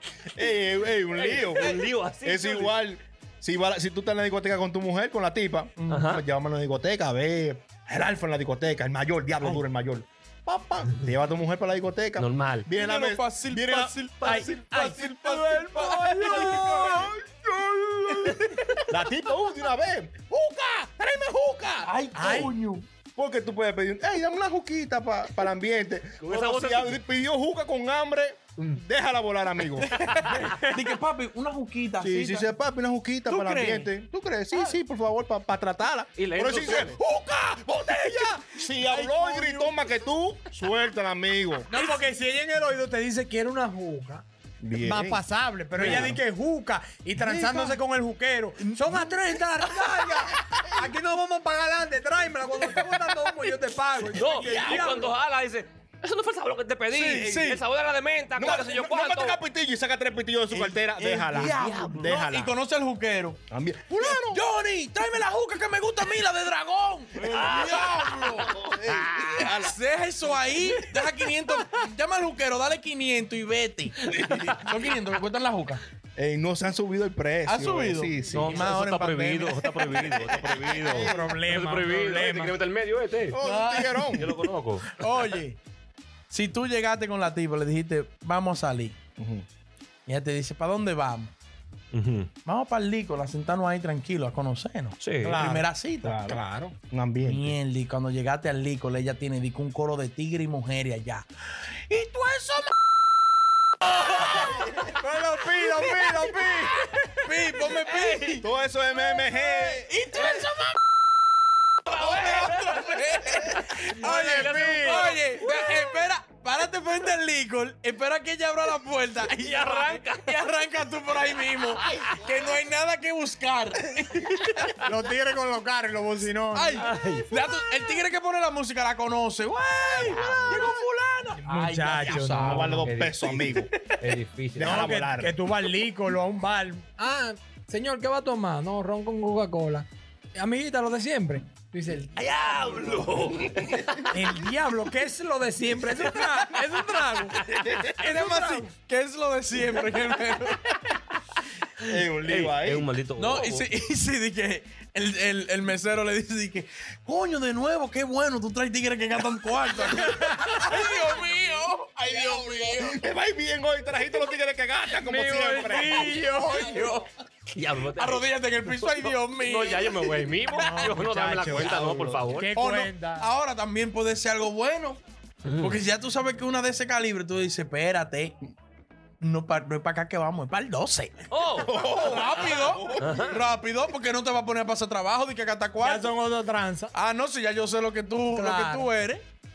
Ey, ey, ey, un lío. Un lío así. Es igual. Si, va- si tú estás en la discoteca con tu mujer, con la tipa, pues llámame a la discoteca, ve. El alfa en la discoteca, el mayor, diablo duro, el mayor. Papá, lleva a tu mujer para la discoteca. Normal. Viene la Dímelo mes- fácil, viene la- fácil, Ay, fácil, ay, fácil, ay, fácil, ay, ay, ay. La tipa, uh, de una vez. ¡Juca! ¡Tráeme juca! ¡Ay, Ay. coño! Porque tú puedes pedir, ¡ey, dame una juquita para el ambiente! Con esa Pero voz si así. ya pidió juca con hambre, déjala volar, amigo. Dije, papi, una juquita. Sí, así, sí, ta- sí, papi, una juquita ¿Tú para el crees? Ah. ambiente. ¿Tú crees? Sí, sí, por favor, para tratarla. Y le Pero entro si dice, solo. ¡juca! ¡Botella! Si habló y gritó más que tú, suéltala, amigo. No, porque si ella en el oído te dice que era una juca, Bien. más pasable. Pero ella dice que juca y tranzándose con el juquero. Son a 30 las nalgas. Aquí no vamos a pagar antes. Tráemela. Cuando estemos dando humo, yo te pago. Y No, yo, y "Diablo". cuando jala dice, eso no fue el sabor que te pedí. Sí, sí. El sabor era de menta, No, claro, si no, yo no cuánto. mata cada pitillo y saca tres pitillos de su cartera. Déjala. Diablo. Déjala. Y conoce al juquero. También. Johnny, tráeme la juca que me gusta a mí, la de dragón. ¡Diablo! Deja eso ahí, deja 500. Llama al juquero, dale 500 y vete. Son 500, me cuestan la juca. Ey, Eh, no se han subido el precio. eh, ¿Ha subido? Sí, sí. No, Y eso más ahora en está prohibido, pandemia. eso está prohibido, está prohibido. Problema, Eso es prohibido. problema. Te quiere meter el medio este. Oh, un tiguerón. Yo lo conozco. Oye, si tú llegaste con la tipa, le dijiste, vamos a salir. Ujú. Y ella te dice, ¿para dónde vamos? Vamos para el Lícola, sentarnos ahí tranquilos, a conocernos. Sí. La Claro. primera cita. Claro. Un ambiente. Mierda, y cuando llegaste al Lícola, ella tiene dice, un coro de tigre y mujeres allá. Y tú eso, Pero pi, lo pi, lo pi. pi, ponme Mm. pi. Todo eso es MMG. Y tú eso, mami. Oye, Oye, pi. Oye, ve- espera, párate frente al licor, espera que ella abra la puerta y, arranca. Y arranca tú por ahí mismo. que no hay nada que buscar. Los tigres con los carros y los bocinones. Ay, ya tú- el tigre que pone la música la conoce. ¡Wey! ¡Llegó fulano! Ay, ya Muchacho, tú no. sabes. No Ah, vale dos qué pesos, amigo. Es difícil. Déjala No, que, volar. que tú vas al licor o a un bar. Ah, señor, ¿qué va a tomar? No, ron con Coca-Cola. Amiguita, lo de siempre. Tú dices, el ¡Diablo! El diablo, ¿qué es lo de siempre? Es un trago. Es un trago. Es un trago. ¿Qué es lo de siempre? que me- Es un lío ahí. Es un maldito. no, y bobo. sí, y sí, di que el, el- el mesero le dice di que, coño, de nuevo, qué bueno, tú traes tigres que gastan cuarto. ¡Ay, Dios mío! ¡Ay, Dios mío! Te va bien hoy. Trajiste los tigres que gastan, como Mi siempre. bolsillo. Coño. Diablo, te- Arrodíllate en el piso, ay, Dios mío. No, ya yo me voy ahí mismo. Yo no dame la muchacho, cuenta, no, por favor. ¿Qué O no, cuenta? Ahora también puede ser algo bueno. Porque si ya tú sabes que una de ese calibre, tú dices, espérate, no, pa- no es para acá que vamos, es para el 12. ¡Oh! rápido, rápido, porque no te va a poner a pasar trabajo de que acá está Ya cuarto. son otras tranzas. Ah, no, si ya yo sé lo que tú, lo que Claro. tú eres.